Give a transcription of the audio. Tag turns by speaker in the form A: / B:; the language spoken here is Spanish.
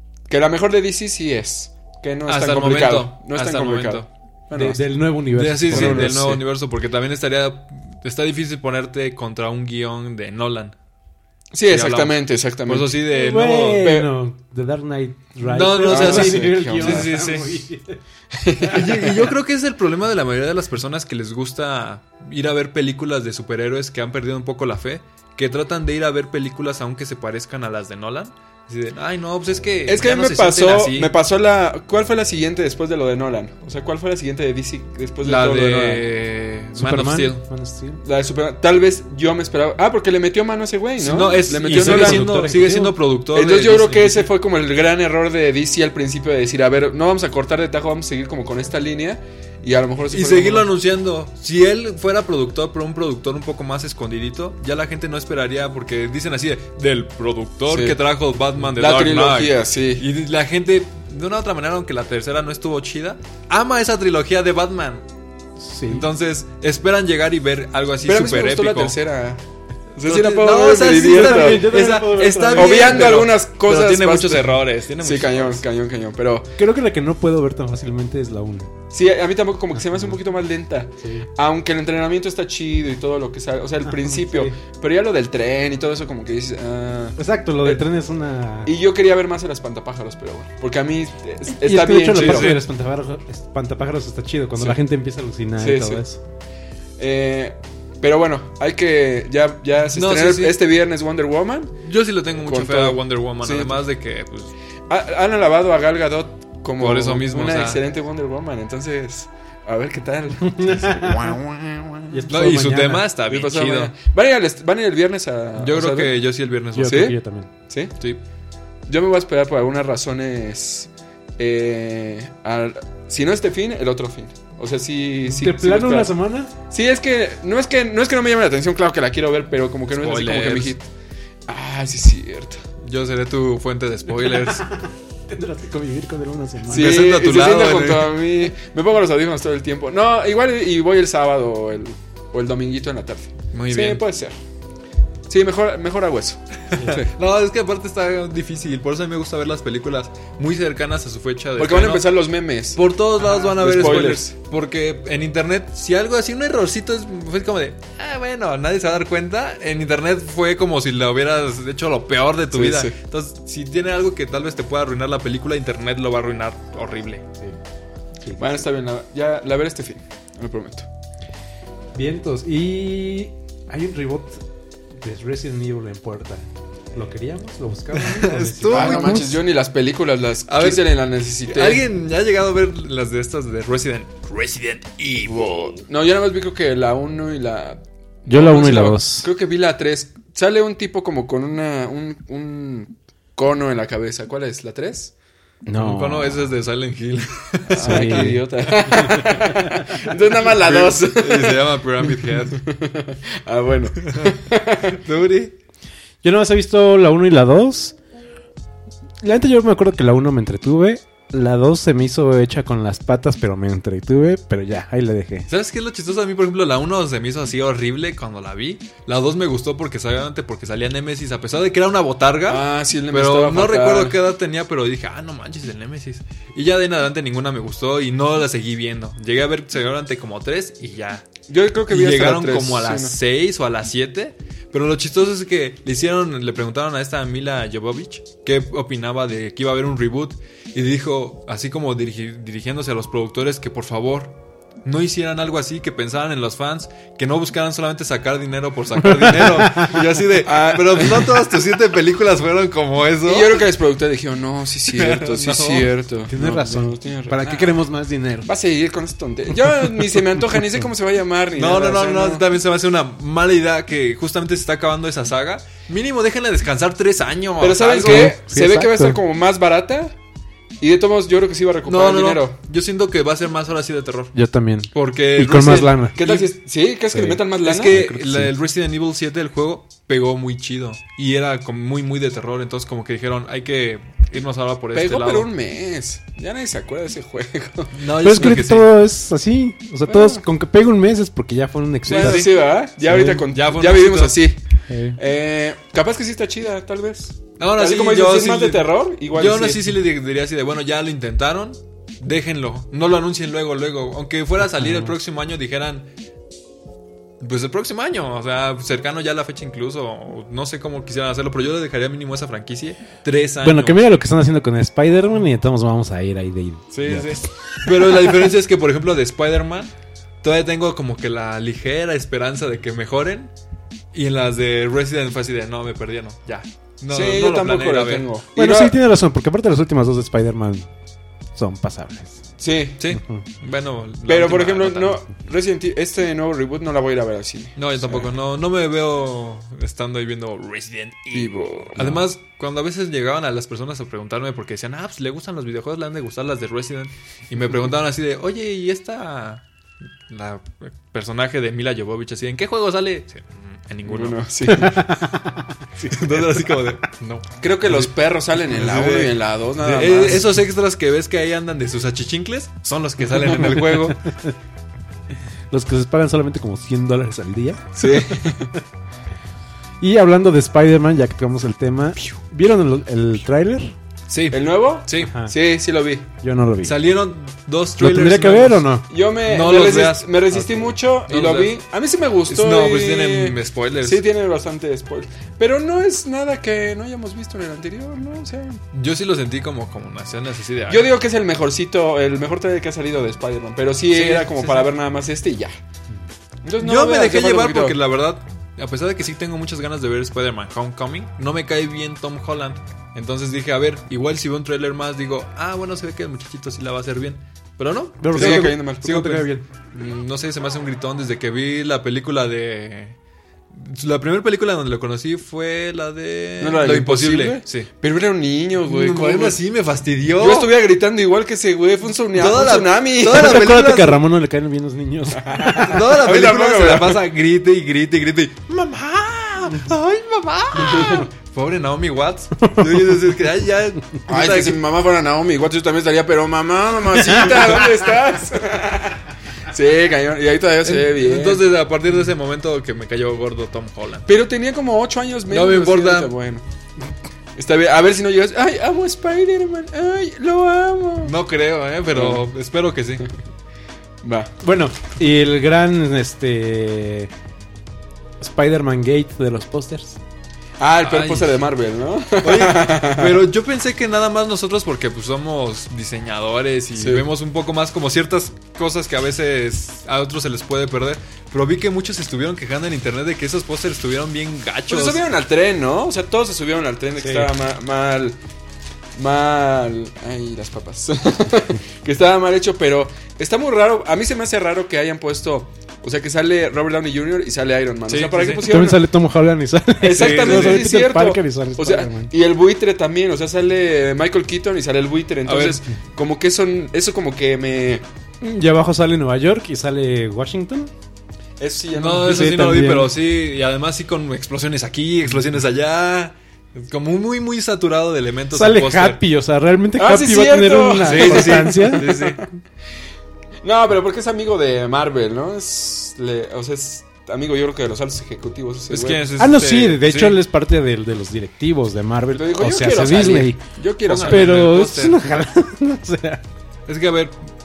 A: que la mejor de DC sí es. Que no es
B: Hasta
A: tan
B: el
A: complicado.
B: momento,
A: no es
B: hasta
A: tan
B: el
A: complicado. Bueno,
C: De- del nuevo universo.
B: De- sí,
A: por
B: sí,
A: lo
B: del
A: menos,
B: nuevo
A: sí.
B: universo, porque también estaría. Está difícil ponerte contra un guión de Nolan.
A: sí, exactamente, exactamente.
B: Por eso Pues, sí,
A: Este,
B: de nuevo.
C: Eh, Bueno, The Dark Knight Rises.
B: No, no,
A: o sea,
C: Ah,
A: sí,
C: el
A: sí,
C: guion
B: sí,
C: está
B: sí.
C: muy-
B: Y- y yo creo que es el problema de la mayoría de las personas que les gusta ir a ver películas de superhéroes que han perdido un poco la fe, que tratan de ir a ver películas aunque se parezcan a las de Nolan. Y dicen, ay, no, pues es que.
A: Es que
B: ya
A: a mí
B: no
A: me
B: se sienten
A: pasó,
B: así".
A: me pasó la... ¿Cuál fue la siguiente después de lo de Nolan? O sea, ¿cuál fue la siguiente de DC después de
B: la
A: todo lo de Nolan?
B: de. Man of
C: Superman,
B: Steel.
C: Man of Steel.
A: La de Superman. Tal vez yo me esperaba... Ah, porque le metió mano a ese güey,
B: Sí,
A: ¿no?
B: No, es,
A: Le
B: y
A: metió
B: sigue,
A: Nolan.
B: siendo, sigue siendo productor.
A: Entonces
B: de
A: yo creo
B: Disney.
A: que ese fue como el gran error de DC al principio de decir, a ver, no vamos a cortar de tajo, vamos a seguir como con esta línea y a lo mejor...
B: Y seguirlo anunciando. Si él fuera productor, pero un productor un poco más escondidito, ya la gente no esperaría porque dicen así de, del productor
A: Sí.
B: que trajo Batman de
A: La
B: Dark
A: trilogía,
B: Knight.
A: sí.
B: Y la gente, de una u otra manera, aunque la tercera no estuvo chida, ama esa trilogía de Batman.
C: Sí.
B: Entonces, esperan llegar y ver algo así
A: Pero a mí sí
B: súper
A: me gustó
B: épico.
A: la tercera. O sea,
B: No
A: sí la
B: te-
A: puedo
B: no,
A: ver,
B: o sea,
A: me
B: sí
A: divierto.
B: está bien,
C: Yo también la
B: esa-
C: puedo ver
B: está
C: también.
B: bien,
A: Obviando
B: pero-
A: algunas
B: pero
A: cosas
B: tiene
A: bastante-
B: muchos errores. Tiene
A: Sí,
B: muchos
A: cañón,
B: errores.
A: cañón, cañón. Pero
C: Creo que la que no puedo ver tan fácilmente es la 1.
A: sí, a mí tampoco como que se me hace un poquito más lenta. Aunque el entrenamiento está chido y todo lo que sale, o sea, el
C: Ajá,
A: principio,
C: sí.
A: pero ya lo del tren y todo eso como que dices, ah.
C: Exacto, lo del
A: Eh,
C: tren es una...
A: Y yo quería ver más el espantapájaros, pero bueno, porque a mí es-
C: Y
A: está
C: es que de
A: bien
C: hecho la
A: chido.
C: parte de los espantapájaros, espantapájaros está chido cuando
A: Sí.
C: la gente empieza a alucinar
A: Sí,
C: y todo
A: sí.
C: eso.
A: Eh, pero bueno, hay que ya ya se
B: No,
A: estrena
B: sí, sí.
A: este viernes Wonder Woman.
B: Yo sí le tengo mucha
A: Con
B: fe a
A: todo.
B: Wonder Woman,
A: Sí.
B: además de que pues,
A: Ha- han alabado a Gal Gadot como
B: Por eso mismo,
A: una
B: o sea.
A: excelente Wonder Woman, entonces a ver qué tal.
C: Y, es
B: no,
C: pasado
B: y su
C: mañana.
B: tema está bien
A: Pasado
B: chido.
A: mañana. Van a ir, al est- van a ir el viernes a
B: Yo
A: o
B: creo
A: sea,
B: que yo sí el viernes.
C: Yo
B: voy.
A: ¿Sí?
C: creo que yo también.
A: sí.
B: Sí.
A: Yo me voy a esperar por algunas razones. eh, al- si no este fin, el otro fin. O sea, sí. sí
C: ¿Te
A: sí me
C: plano una
A: espero.
C: semana?
A: Sí, es que no, es que no es que no me llame la atención, claro que la quiero ver, pero como que no es así como que
B: Spoilers.
A: mi hit. Ah, sí, es cierto.
B: Yo seré tu fuente de spoilers.
C: Tendrás que convivir con él una semana.
A: Sí,
B: Me siento a tu
A: y se
B: lado, eh.
A: sienta
B: güey.
A: junto a mí. Me pongo los audífonos todo el tiempo. No, igual y voy el sábado o el, o el dominguito en la tarde.
B: Muy
A: sí,
B: bien.
A: puede ser. Sí, mejor, mejor hago eso.
B: No, es que aparte está difícil. Por eso a mí me gusta ver las películas muy cercanas a su fecha de
A: Porque van a
B: estreno.
A: empezar los memes.
B: Por todos lados van a haber
A: spoilers.
B: spoilers. Porque en internet, si algo así, un errorcito es, fue como de, ah, bueno, nadie se va a dar cuenta. En internet fue como si le hubieras hecho lo peor de tu
A: Sí,
B: vida.
A: sí.
B: Entonces, si tiene algo que tal vez te pueda arruinar la película, internet lo va a arruinar horrible.
A: Bueno, está bien, la- ya la veré este fin, lo prometo.
C: Vientos. Y hay un reboot de Resident Evil en puerta. ¿Lo queríamos? ¿Lo buscamos?
B: Estuvo
C: ¿Lo
A: Ah, no
C: necesitamos?
A: manches, yo ni las películas las
B: A
A: quise
B: ver,
A: ni las necesité.
B: ¿Alguien ya ha llegado a ver las de estas de Resident, Resident Evil?
A: No, yo nada más vi creo que la 1 y la...
C: Yo la
A: no,
C: 1 y
A: sí,
C: la 2.
A: Creo que vi la 3. Sale un tipo como con una, un, un cono en la cabeza. ¿Cuál es? ¿La 3?
C: No.
B: No, no, esa es de Silent Hill.
A: Ay, qué idiota. Entonces nada más la 2.
B: Y se llama Pyramid Head.
A: ah, bueno.
B: Duri.
C: Yo nada más he visto la 1 y la 2. La neta yo me acuerdo que la 1 me entretuve. La 2 se me hizo hecha con las patas, pero me entretuve. Pero ya, ahí la dejé.
B: ¿Sabes qué es lo chistoso? A mí, por ejemplo, la 1 se me hizo así horrible cuando la vi. La 2 me gustó porque obviamente porque salía Nemesis, a pesar de que era una botarga.
A: Ah, sí, el Nemesis
B: pero
A: estaba
B: no
A: fatal.
B: recuerdo qué edad tenía, pero dije, ah, no manches, el Nemesis. Y ya de en adelante ninguna me gustó y no la seguí viendo. Llegué a ver seguramente como 3 y ya.
A: Yo creo que
B: Y
A: vi hasta
B: llegaron
A: la 3.
B: como a las 6 o a las 7. Pero lo chistoso es que le hicieron, le preguntaron a esta Mila Jovovich qué opinaba de que iba a haber un reboot. Y dijo, así como dirigi- dirigiéndose a los productores, que por favor no hicieran algo así, que pensaran en los fans, que no buscaran solamente sacar dinero por sacar dinero. y yo así de,
A: Ah.
B: pero no todas tus siete películas fueron como eso.
A: Y yo creo que los productores dijeron, no, sí es cierto, sí es
B: No.
A: cierto.
C: Tienes
A: No,
C: razón.
A: no, tienes razón.
C: ¿Para qué queremos más dinero?
A: Va a seguir con esta tontería. Yo ni se me antoja, ni sé cómo se va a llamar. Ni
B: No,
A: nada,
B: no, no,
A: o sea,
B: no, también se me hace una mala idea que justamente se está acabando esa saga. Mínimo déjenla descansar tres años.
A: Pero ¿saben
B: algo.
A: qué?
C: Sí,
A: se ve que va a
C: exacto.
A: estar como más barata. Y de todos modos, yo creo que sí va a recuperar
B: No,
A: el
B: no,
A: dinero.
B: no. Yo siento que va a ser más ahora sí de terror.
C: Yo también.
B: Porque.
C: Y con más
B: Resident-
C: lana.
A: ¿Qué tal si es- sí? ¿Crees que
C: Sí.
A: le metan más lana?
B: Es que,
C: que
B: la-
C: sí.
B: el Resident Evil 7 del juego pegó muy chido. Y era como muy, muy de terror. Entonces, como que dijeron, hay que irnos ahora por este
A: Pegó
B: lado.
A: pero un mes. Ya nadie se acuerda de ese juego.
B: No,
C: Pero
B: yo
C: es
B: creo
C: que
B: que
C: ahorita
B: sí.
C: todo es así. O sea, todos
A: Bueno.
C: con que pegue un mes es porque ya fueron
A: Bueno,
C: exitazos.
A: sí, ¿verdad? Ya ahorita con,
B: Ya
A: ya,
B: fue un
A: vivimos
B: éxito.
A: así.
C: Eh.
A: Eh, capaz que sí está chida, tal vez.
B: No, no,
A: Así
B: sí,
A: como dices,
B: yo
A: si es
B: sí
A: más
B: le-
A: de terror, igual
B: Yo
A: sí.
B: no sé si le di- diría así de, bueno, ya lo intentaron, déjenlo, no lo anuncien luego, luego. Aunque fuera a
C: Ah.
B: salir el próximo año, dijeran, pues el próximo año, o sea, cercano ya a la fecha incluso, o no sé cómo quisieran hacerlo, pero yo le dejaría mínimo a esa franquicia tres años.
C: Bueno, que mira lo que están haciendo con Spider-Man y entonces vamos a ir ahí de
B: Sí, sí. Pero la diferencia es que, por ejemplo, de Spider-Man, todavía tengo como que la ligera esperanza de que mejoren. Y en las de Resident fue así de, no, me perdí, no, ya. No,
A: sí,
B: no
A: yo
B: lo
A: tampoco
B: planeo ir a
A: la
B: ver.
A: tengo. Y
C: Bueno,
A: no-
C: sí, tiene razón, porque aparte las últimas dos de Spider-Man son pasables.
A: Sí.
B: Sí,
C: Ujú.
B: bueno. la
A: Pero por
B: última
A: ejemplo,
B: tanto.
A: no, Resident Evil- este nuevo reboot no la voy a ir a ver al cine.
B: No, yo tampoco. No, no me veo estando ahí viendo Resident Evil.
A: Vivo.
B: Además, cuando a veces llegaban a las personas a preguntarme porque decían, ah, pues le gustan los videojuegos, le han de gustar las de Resident. Y me preguntaban así de, oye, ¿y esta la personaje de Mila Jovovich así, ¿en qué juego sale? Sí, "Mm, en ninguno.
A: Uno, sí.
B: Entonces así como de, no.
A: Creo que los perros salen en la
B: Sí,
A: 1
B: de-
A: y en la 2 nada
B: Eh,
A: más.
B: esos extras que ves que ahí andan de sus achichincles son los que salen en el juego.
C: Los que se pagan solamente como 100 dólares al día.
A: Sí.
C: Y hablando de Spider-Man, ya que tocamos el tema, ¿vieron el, el tráiler?
B: Sí, Ah.
A: ¿El nuevo?
B: sí.
C: Ajá.
A: Sí, sí lo vi.
C: Yo no lo vi.
B: Salieron dos
C: ¿Lo
B: trailers.
C: tendría que ver o no?
A: Yo me,
B: No
A: me,
B: los
A: resist-
B: veas.
A: me resistí
B: Ok.
A: mucho
B: No
A: y lo
B: los
A: vi. A mí sí me gustó.
B: No,
A: y-
B: pues tienen spoilers.
A: Sí, tiene bastante spoiler. Pero no es nada que no hayamos visto en el anterior, ¿no? O sea,
B: Yo sí lo sentí como, como una escena así de. "Ah,
A: yo digo que es el mejorcito, el mejor trailer que ha salido de Spider-Man. Pero sí,
B: Sí,
A: era como
B: sí,
A: para
B: sí.
A: ver nada más este y ya. Entonces, Pues no,
B: Yo me
A: veas,
B: dejé
A: falta
B: llevar
A: poquito.
B: porque la verdad, a pesar de que sí tengo muchas ganas de ver Spider-Man Homecoming, no me cae bien Tom Holland. Entonces dije, a ver, igual si veo un trailer más, digo, ah, bueno, se ve que el muchachito sí la va a hacer bien. Pero no.
C: Pero
A: Sigue
C: sigo-
A: cayendo mal.
C: sigo
A: Sigo
C: cayendo
A: bien.
B: Mm, No sé, se me hace un gritón desde que vi la película de. La primera película donde lo conocí fue la de.
A: ¿No era
B: lo
A: lo
B: imposible. Sí.
A: Pero era un niño, güey. ¿cómo?
B: Bueno, sí, me fastidió.
A: Yo estuviera gritando igual que ese güey. Fue un tsunami.
B: Toda
A: un
B: la-
A: tsunami.
B: toda la-
C: Acuérdate
B: película
C: que a
B: se-
C: Ramón no le caen bien los niños.
B: Toda la
A: A mí
B: película
A: tampoco,
B: se la
A: ¿verdad?
B: pasa grite y grite y grite. y, ¡Mamá! ¡Ay, mamá! Pobre Naomi Watts. Yo iba a decir que, ay, ya.
A: Ay, que si mi mamá fuera Naomi, igual yo también estaría, pero mamá, mamacita, ¿dónde estás? Sí, cañón. Y ahí todavía se ve bien.
B: Entonces, a partir de ese momento que me cayó gordo Tom Holland.
A: Pero tenía como 8 años menos.
B: me importa.
A: sí, Bueno. Está bien. A ver si no llegas. Ay, amo a Spider-Man. Ay, lo amo.
B: No creo, ¿eh? Pero espero que sí.
A: Va.
C: Bueno, y el gran este Spider-Man Gate de los pósters.
A: Ah, el peor
B: Ay.
A: póster de Marvel, ¿no?
B: Oye, pero yo pensé que nada más nosotros, porque pues somos diseñadores y
A: Sí.
B: vemos un poco más como ciertas cosas que a veces a otros se les puede perder. Pero vi que muchos estuvieron quejando en internet de que esos pósters estuvieron bien
A: Pues
B: gachos.
A: se subieron al tren, ¿no? O sea, todos se subieron al tren de que
C: Sí.
A: estaba ma- mal. Mal. Ay, las papas. que estaba mal hecho, pero está muy raro. A mí se me hace raro que hayan puesto. O sea, que sale Robert Downey Jr. y sale Iron Man.
B: Sí,
A: o sea, ¿para
B: sí,
A: qué
B: sí.
A: pusieron?
C: También sale Tom Holland y sale.
A: Exactamente,
B: Sí, sí, sí.
A: sí, es
C: Peter
A: cierto.
C: Parker y sale
A: o sea,
C: Spider-Man.
A: y el buitre también, o sea, sale Michael Keaton y sale el buitre. Entonces,
B: ver.
A: como que son, eso como que me.
C: Y Mm, abajo sale Nueva York y sale Washington.
A: Eso sí, ya no.
B: No, eso sí,
C: Sí,
B: no lo vi,
C: también.
B: pero sí. Y además sí con explosiones aquí, explosiones allá. Como muy, muy saturado de elementos.
C: sale
B: el póster.
C: Happy, o sea, realmente
A: Ah,
C: Happy
A: sí, Este,
C: va a tener
A: cierto.
C: una
B: Sí, sí, sí.
C: importancia.
B: Sí, sí.
A: No, pero porque es amigo de Marvel, ¿no? Es, le- o sea, es amigo yo creo que de los altos ejecutivos. ese
B: Es
A: güey.
B: que es,
C: Ah, no,
B: este,
C: sí, de hecho
B: sí.
C: él es parte del- de, los directivos de Marvel.
A: Pero digo,
C: o
A: yo
C: sea,
A: quiero
C: hace
A: salir.
C: Disney.
A: Yo quiero
B: Póngame.
A: salir.
B: En el
C: Pero
B: póster.
C: es una jalada. o sea,
B: Es que a ver,